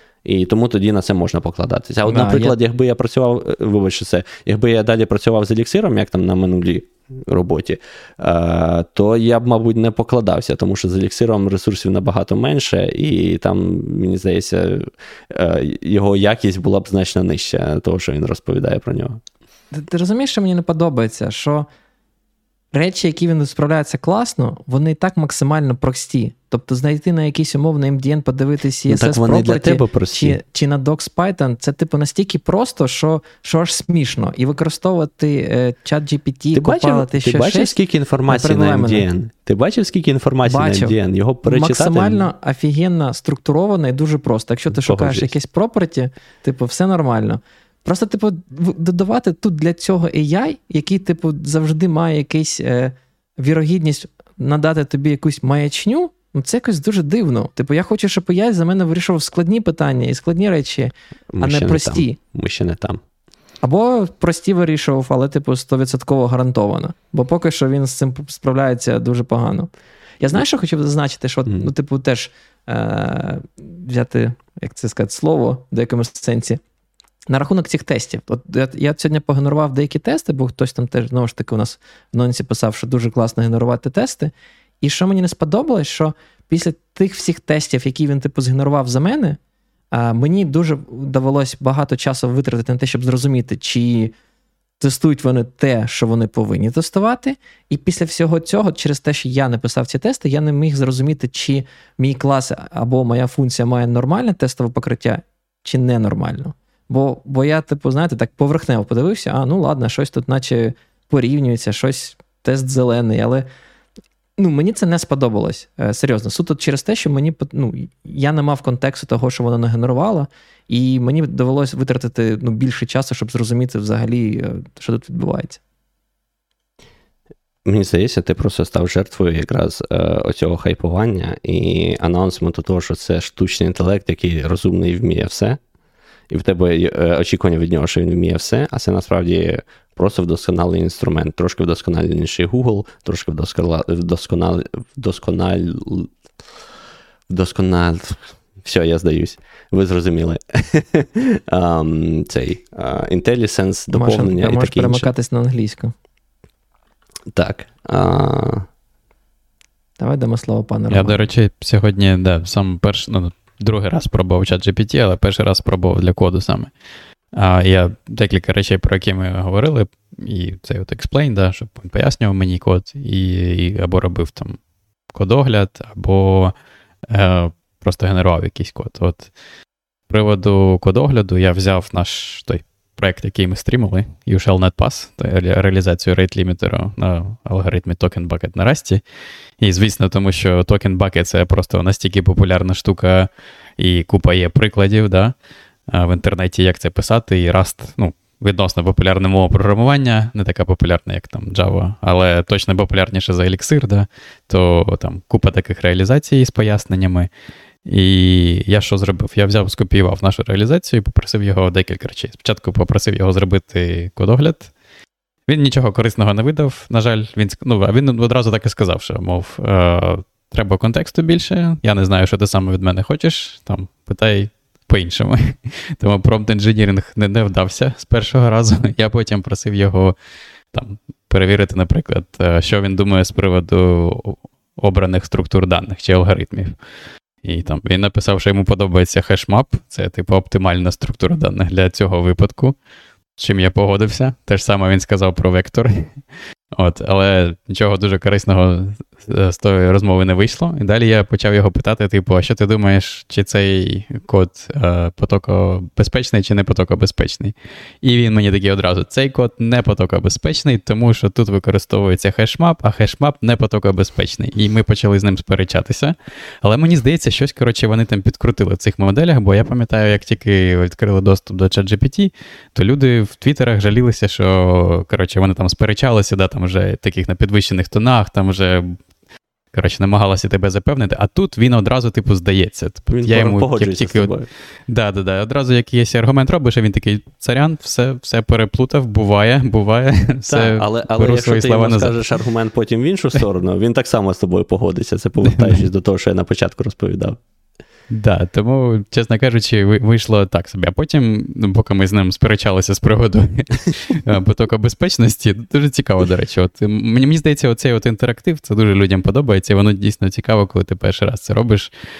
І тому тоді на це можна покладатися. А от, наприклад, я... якби я працював, е, вибачте це, якби я далі працював з еліксиром, як там на минулій роботі, е, то я б, мабуть, не покладався, тому що з еліксиром ресурсів набагато менше, і там, мені здається, е, його якість була б значно нижча, того, що він розповідає про нього. Ти, ти розумієш, що мені не подобається, що речі, які він справляється класно, вони і так максимально прості. Тобто знайти на якийсь умовний MDN, подивитися ну, так вони для тебе прості. Чи, чи на Docs Python, це типу настільки просто, що що аж смішно. І використовувати е, чат GPT, ти бачив, ти ще бачив, скільки інформації на MDN? Ти бачив, скільки інформації бачив. на MDN? Його перечитати? Максимально офігенно структуровано і дуже просто. Якщо ти шукаєш якесь property, типу, все нормально. Просто, типу, додавати тут для цього AI, який, типу, завжди має якийсь е, вірогідність надати тобі якусь маячню. Ну, це якось дуже дивно. Типу, я хочу, щоб AI за мене вирішував складні питання і складні речі, Ми а не прості. Не Ми ще не там. Або прості вирішував, але, типу, 100% гарантовано. Бо поки що він з цим справляється дуже погано. Я знаю, що хотів зазначити, що, ну, типу, теж е- взяти, як це сказати, слово в деякому сенсі. На рахунок цих тестів. От я, я сьогодні погенерував деякі тести, бо хтось там теж знову ж таки у нас в Нонсі писав, що дуже класно генерувати тести. І що мені не сподобалось, що після тих всіх тестів, які він типу згенерував за мене, мені дуже довелось багато часу витратити на те, щоб зрозуміти, чи тестують вони те, що вони повинні тестувати. І після всього цього, через те, що я не писав ці тести, я не міг зрозуміти, чи мій клас або моя функція має нормальне тестове покриття, чи ненормально. Бо бо я, типу, знаєте, так поверхнево подивився, а ну ладно, щось тут, наче порівнюється, щось тест зелений, але ну, мені це не сподобалось. Е, серйозно. Суто через те, що мені ну, я не мав контексту того, що воно нагенерувало, і мені довелося витратити ну, більше часу, щоб зрозуміти взагалі, е, що тут відбувається. Мені здається, ти просто став жертвою якраз е, оцього хайпування і анонсменту того, що це штучний інтелект, який розумний вміє все. І в тебе е, очікування від нього, що він вміє все, а це насправді просто вдосконалий інструмент. Трошки вдосконаленіший Google, трошки вдосконал... вдоскональ... вдоскональ... Все, я здаюсь. Ви зрозуміли. um, цей uh, IntelliSense, доповнення. Можеш перемикатись на англійську. Так. Uh... Давай дамо слово пану Я, до речі, сьогодні да, сам перший, ну, другий раз спробував чат GPT, але перший раз спробував для коду саме. А Я декілька речей, про які ми говорили, і цей от explain, да, щоб він пояснював мені код, і, і або робив там кодогляд, або е, просто генерував якийсь код. От з приводу кодогляду я взяв наш той проект, який ми стрімили, UShell NetPass, реалізацію rate лімітеру на алгоритмі Token Bucket на Rust. І, звісно, тому що Token Bucket це просто настільки популярна штука, і купа є прикладів. да, в інтернеті, як це писати, і Rust, ну, відносно популярна мова програмування, не така популярна, як там Java, але точно популярніше за Elixir, да? то там купа таких реалізацій з поясненнями. І я що зробив? Я взяв, скопіював нашу реалізацію і попросив його декілька речей. Спочатку попросив його зробити кодогляд. Він нічого корисного не видав. На жаль, він ну, він одразу так і сказав, що, мов, е, треба контексту більше. Я не знаю, що ти саме від мене хочеш. Там питай по-іншому. Тому промпт інженіринг не, не вдався з першого разу. Я потім просив його там перевірити, наприклад, е, що він думає з приводу обраних структур даних чи алгоритмів. І там він написав, що йому подобається хешмап, це типу оптимальна структура даних для цього випадку. Чим я погодився. Те ж саме він сказав про вектор. От, Але нічого дуже корисного з тої розмови не вийшло. І далі я почав його питати: типу, а що ти думаєш, чи цей код е, потокобезпечний, чи не потокобезпечний? І він мені такий одразу: цей код не потокобезпечний, тому що тут використовується хешмап, а хешмап не потокобезпечний. І ми почали з ним сперечатися. Але мені здається, щось коротше, вони там підкрутили в цих моделях, бо я пам'ятаю, як тільки відкрили доступ до ChatGPT, то люди в Твіттерах жалілися, що коротше, вони там сперечалися, да, там вже таких на підвищених тонах, там вже коротше, намагалася тебе запевнити, а тут він одразу, типу, здається. Типу, він я йому як тільки... з тобою. Да, да, да. Одразу якийсь аргумент робиш, а він такий царян, все все переплутав, буває, буває. все так, Але але якщо ти йому назад. скажеш аргумент потім в іншу сторону, він так само з тобою погодиться. Це повертаючись до того, що я на початку розповідав. Да, тому, чесно кажучи, вийшло так собі. А потім, ну, поки ми з ним сперечалися з приводу е, потоку безпечності, дуже цікаво, до речі. От, Мені здається, оцей от інтерактив це дуже людям подобається, і воно дійсно цікаво, коли ти перший раз це робиш.